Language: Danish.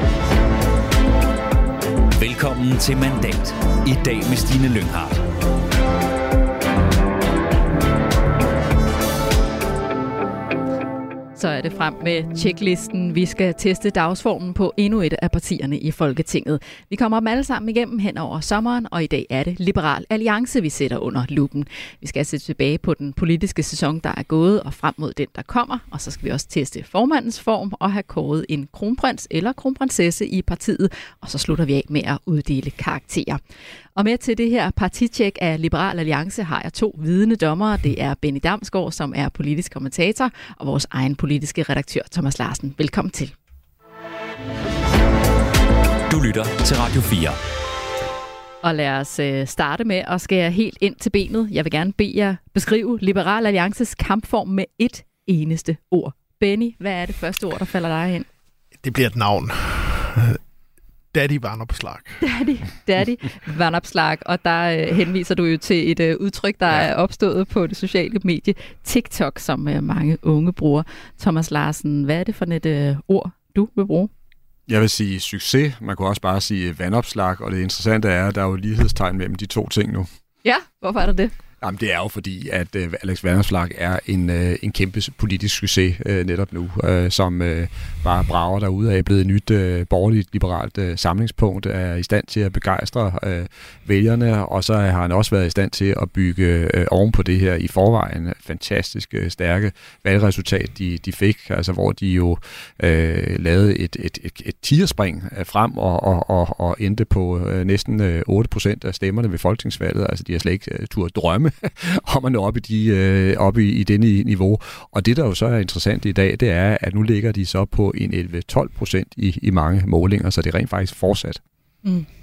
Velkommen til Mandat. I dag med Stine Lynghardt. Så er det frem med tjeklisten. Vi skal teste dagsformen på endnu et af partierne i Folketinget. Vi kommer dem alle sammen igennem hen over sommeren, og i dag er det Liberal Alliance, vi sætter under lupen. Vi skal se tilbage på den politiske sæson, der er gået, og frem mod den, der kommer. Og så skal vi også teste formandens form og have kåret en kronprins eller kronprinsesse i partiet. Og så slutter vi af med at uddele karakterer. Og med til det her partitjek af Liberal Alliance har jeg to vidende dommere. Det er Benny Damsgaard, som er politisk kommentator, og vores egen politiske redaktør, Thomas Larsen. Velkommen til. Du lytter til Radio 4. Og lad os øh, starte med at skære helt ind til benet. Jeg vil gerne bede jer beskrive Liberal Alliances kampform med et eneste ord. Benny, hvad er det første ord, der falder dig ind? Det bliver et navn. Daddy Vandopslag. Daddy, Daddy Vandopslag. Og der øh, henviser du jo til et øh, udtryk, der ja. er opstået på det sociale medie TikTok, som øh, mange unge bruger. Thomas Larsen, hvad er det for et øh, ord, du vil bruge? Jeg vil sige succes. Man kunne også bare sige vandopslag, og det interessante er, at der er jo lighedstegn mellem de to ting nu. Ja, hvorfor er der det? Jamen, det er jo fordi, at øh, Alex Vanderslag er en, øh, en kæmpe politisk succes øh, netop nu, øh, som øh, bare brager derude af, er blevet et nyt øh, borgerligt liberalt øh, samlingspunkt, er i stand til at begejstre øh, vælgerne, og så har han også været i stand til at bygge øh, oven på det her i forvejen fantastisk øh, stærke valgresultat, de, de fik, altså hvor de jo øh, lavede et, et, et, et tierspring øh, frem og, og, og, og endte på øh, næsten øh, 8% af stemmerne ved folketingsvalget, altså de har slet ikke øh, turde drømme om at nå op i, de, øh, op i, i denne niveau. Og det, der jo så er interessant i dag, det er, at nu ligger de så på en 11-12 procent i, i mange målinger, så det er rent faktisk fortsat. Mm.